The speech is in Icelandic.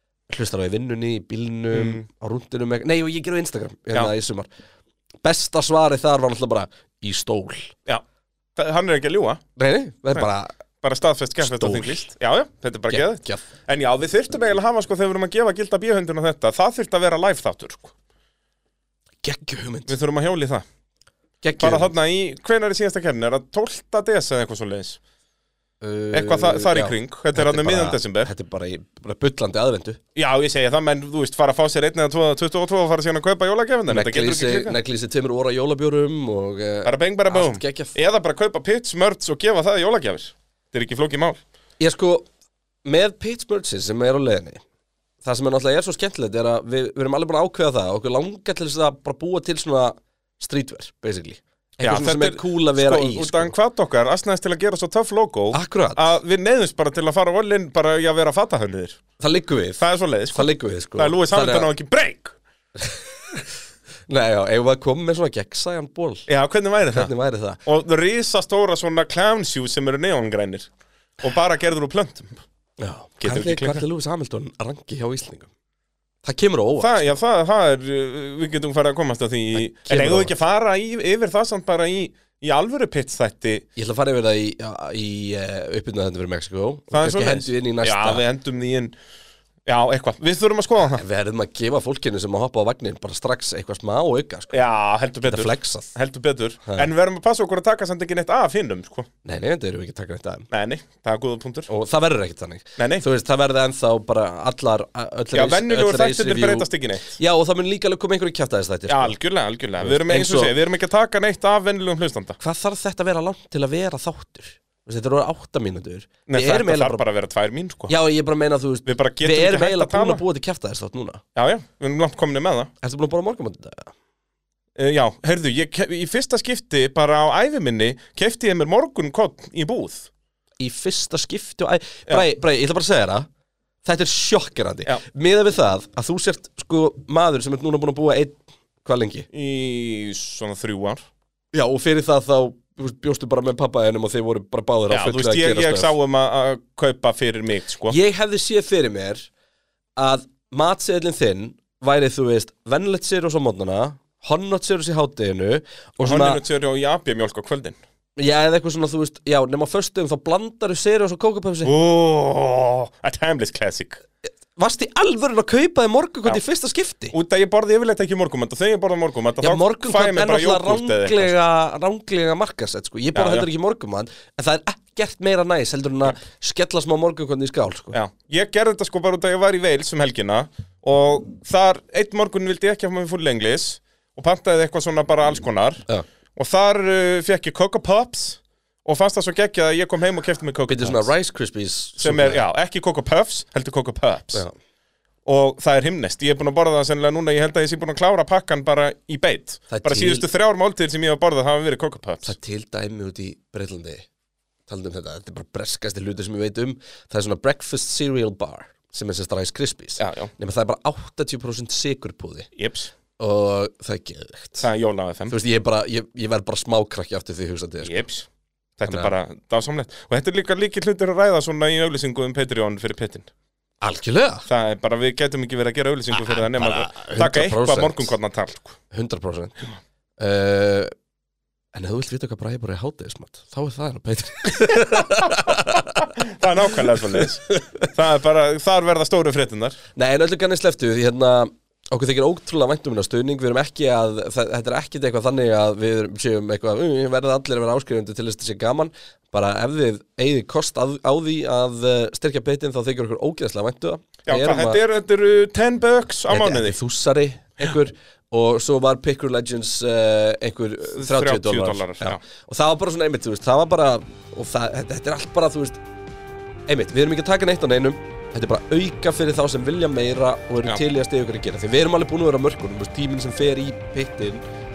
hlustar á í vinnunni, í bílnum, Mm. á rúndinum eitthvað- nei, og ég gerði Instagram, hérna Já. í sumar besta svarið þar var alltaf bara í stól, Já, það, hann er ekki að ljúga nei, nei, það er Nei. bara Bara staðfest kemst þetta Stól. þinglist Já, já, þetta er bara geðið geggjað. En já, við þyrftum eiginlega að hafa sko þegar við erum að gefa gilda bíhundina þetta Það þyrft að vera live þáttur sko Geggjuð hugmynd. Við þurfum að hjóli það Geggjuð Bara hugmynd. þarna í, hvenær er síðasta kernin? Er það 12. des eða eitthvað svo leiðis? Uh, Eitthvað þa þar í já. kring, þetta er hann um bara- miðan desember Þetta er bara, í, bara bullandi aðvendu Já, ég segi það, menn þú veist, fara að fá sér einn eða tvo eða 22 og fara síðan að kaupa jólagefinu Þetta getur ekki klikkað. Neglísi tveimur óra jólabjörum og uh, Bara beng, bara búm allt geggjað Eða bara kaupa pits, mörds og gefa það í jólagefir Þetta er ekki flókið mál Ég sko, með Pittsburghsi sem er á leiðinni Það sem er náttúrulega er svo skemmtilegt er að við, við erum alveg búin að ákveða það og okkur langar til þess að bara búa til svona streetwear, basically Já, Eitthvað svona sem þetta er cool að vera sko, í Út af hann hvað okkar, asnaðist til að gera svo töff logo Akkurat, Að við neyðumst bara til að fara á allin bara í að vera fatahönniðir það liggur við Það er svo leiðis Það liggur við sko Það er Lúi Þannig Hamilton á að- ekki break Nei, já, ef við komum með svona gegnsæjan ból Já, hvernig væri það? Hvernig væri það? Og risastóra svona clown shoes sem eru neongrænir Og bara gerður úr plöntum Já, Getur Getur ekki ekki klikkað. Hvernig Lewis Hamilton rangi hjá Íslingum? Það kemur á óvart það, já, það, það er, uh, við getum farið að komast að því í- kemur En eigum á við ekki að fara í, yfir það samt bara í, í alvöru pits þætti Ég ætla að fara yfir það í, já, í uh, uppbyrna þetta fyrir Mexiko og Það kannski er svoleiðis. hendu inn í næsta Já, við endum því inn Já, eitthvað, við þurfum að skoða það Við erum að gefa fólkinu sem að hoppa á vagnin bara strax eitthvað smá auka sko. Já, heldur Þetta er betur flexað Heldur betur Ha. En við verðum að passa okkur að taka samt ekki neitt af hinnum sko. Nei, nei, þetta erum við ekki að taka neitt aðeim Nei, nei, það er góða punktur Og það verður ekkert þannig Nei, nei, Þú veist, það verður ennþá bara allar öll já, reis- öll venjulegur reis þættir review. breytast ekki neitt Já, og það mun líka alveg koma einhverju kjæftæðis Já, þættir sko. algjörlega, algjörlega Við erum, Eins eins og og- segja, við erum ekki að taka neitt af venjulegum hlustanda Hvað þarf þetta að vera langt til að vera þáttur? Þú veist, Þetta eru átta mínútur Nei, Við þetta erum eiginlega þarf bara að vera tvær mín sko. Já, ég bara meina, þú veist, Við bara getum Við ekki erum hægt eiginlega að búin tala að búa til kjæftæðis þátt núna Já, já, við erum langt komin með það Ertu búin að borða morgumöndu dag? Uh, Já, heyrðu, ég, ke- í fyrsta skipti bara á ævi minni kefti ég mér morgunkotn í búð Í fyrsta skipti og æ... Bræ, bræ, ég ætla bara að segja þér það Þetta er sjokkerandi Já. Miðað við það að þú sért sko maður sem er núna búin að búa einn hvað lengi í svona þrjú ár Já og fyrir það þá þú veist, bjóstu bara með pappa hennum og þeir voru bara báður Já, á þú fullu veist, að ég, gera ég sá stöð um að að kaupa fyrir mig, sko Ég hefði séð fyrir mér að matseðlinn þinn væri þú veist vennlegt sér og svo mótnana honnot sér og sér hátteginu og Hann svona, er tjóri á Jabi mjólk á kvöldin já eða eitthvað svona þú veist já, nema á föstum þá blandar þú sér og svo kókupöfsi Ó, a timeless classic Varst í alvörun að kaupa þið morgun Já. í fyrsta skipti? Út að ég borði yfirleitt ekki morgumat og þegar ég borði morgumat Já, morgun fæ ég er mér bara náttúrulega jógúrt eða eitthvað ránglega, ránglega markasett sko. Ég Já, borða já. heldur ekki morgumann En það er ekkert meira næs heldur en að skella smá morgun í skál sko. Já, ég gerði þetta sko bara út að ég var í Wales um helgina og þar, einn morgun vildi ég ekki hafa með full englis og pantaði eitthvað svona bara alls konar Já. og þar uh, fekk ég Coco Pops og fannst það svo geggjað að ég kom heim og kefti mig Coco Býttu svona Pops Rice Krispies sko. sem er, já, ekki Coco Puffs, heldur Coco Pops Já. og það er himnest, ég er búin að borða það sennilega núna, ég held að ég sé búin að klára pakkan bara í beitt, Það er bara til- síðustu þrjár máltíðir sem ég hef borðað hafa verið Coco Puffs Það er til dæmi út í Breitlandi Talandi um þetta, þetta er bara breskasti hluti sem ég veit um Það er svona breakfast cereal bar Sem er sérst Rice Krispies Já, já, Nefnir það er bara 80% sigurpúði jips, Og það er geðvegt það er Jóla FM Þú veist, ég, er bara, ég, ég verð bara smákrakki aftur því hugsaði sko. Jips Þetta Þannig er að- bara dásamlegt Og þetta er líka líki hlutir að ræða svona í auðlýsingu um Patreon fyrir Petin Algjörlega Það er bara, við getum ekki verið að gera auðlýsingu fyrir það nema Bara að sko. 100%. taka eitthvað morgunkotna tal 100% uh, En ef þú vilt vita hvað bræði bara er hátegismat Þá er það hennar Petri Það er nákvæmlega svolítið Það er bara, þar verða stóru fréttinnar Nei, en öllu kannir sleftu því hérna Okkur þykir ótrúlega vænt um hérna stuðning Við erum ekki að, það, þetta er ekkit eitthvað þannig að Við erum- séum eitthvað, um, verðið allir að vera áskrifundu Til þess að þetta sé gaman Bara ef þið eigið kost að, á því að eh, styrkja beitin Þá þykir okkur ógeðslega um væntu Já, hvað, þetta, er, þetta eru 10 bucks á mánuði Þúsari, einhver Og svo var Picker Legends uh, einhver 30, 30 dólarar, dollarar, já. Og það var bara svona einmitt, þú veist Það var bara, og það, þetta- þetta er allt bara, þú veist Einmitt, við erum ekki að taka neitt á neinum Þetta er bara auka fyrir þá sem vilja meira og eru Já. til í að stiga ykkur að gera Því við erum alveg búin að vera á mörkunum, þú veist, tíminn sem fer í pittin